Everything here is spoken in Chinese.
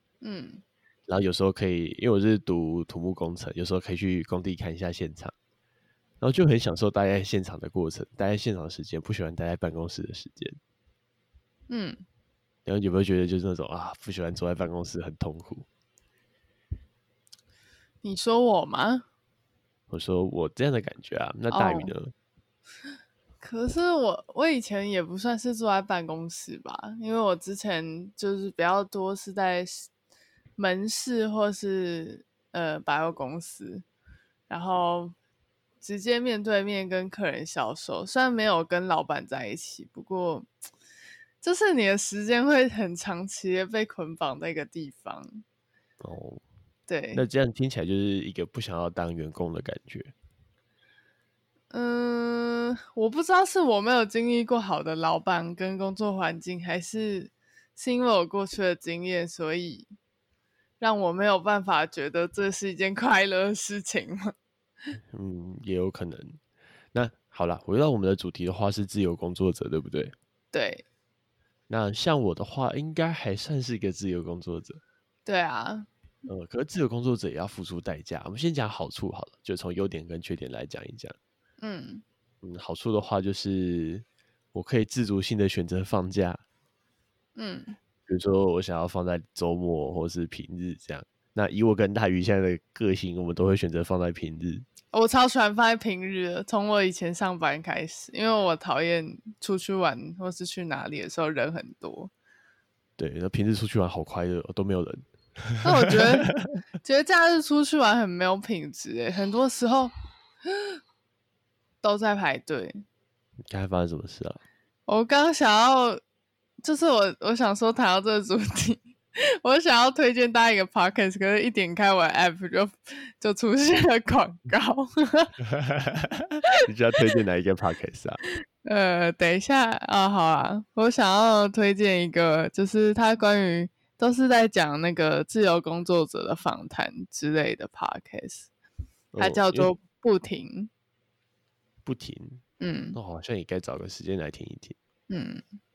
嗯然后有时候可以，因为我是读土木工程，有时候可以去工地看一下现场，然后就很享受待在现场的过程，待在现场的时间，不喜欢待在办公室的时间。嗯，然后有没有觉得就是那种啊，不喜欢坐在办公室很痛苦？你说我吗？我说我这样的感觉啊，那大哦鱼呢？可是我我以前也不算是坐在办公室吧，因为我之前就是比较多是在市门市或是呃百货公司，然后直接面对面跟客人销售，虽然没有跟老板在一起，不过就是你的时间会很长期的被捆绑在一个地方，哦，对，那这样听起来就是一个不想要当员工的感觉。嗯，我不知道是我没有经历过好的老板跟工作环境，还是是因为我过去的经验，所以让我没有办法觉得这是一件 快乐的事情吗？ 嗯，也有可能。那好了，回到我们的主题的话是自由工作者，对不对？对，那像我的话，应该还算是一个自由工作者。对啊，呃，可是自由工作者也要付出代价。我们先讲好处好了，就从优点跟缺点来讲一讲。嗯，嗯，好处的话就是我可以自主性的选择放假，嗯，比如说我想要放在周末或是平日这样。那以我跟大鱼现在的个性，我们都会选择放在平日。我超喜欢放在平日的，从我以前上班开始，因为我讨厌出去玩或是去哪里的时候人很多，对，那平日出去玩好快乐哦，都没有人。那我觉得欸觉得假日出去玩很没有品质诶，很多时候都在排队。该发生什么事啊 了、我刚想要，就是我我想说谈到这个主题， 我想要推荐大家一个 podcast，可是一点开我的 app 就就出现了广告。你知道推荐哪一个 podcast 啊？呃，等一下啊，好啊，我想要推荐一个，就是他关于都是在讲那个自由工作者的访谈之类的 podcast，它哦叫因为做不停。不停。嗯那我好像也该找个时间来听一听。嗯，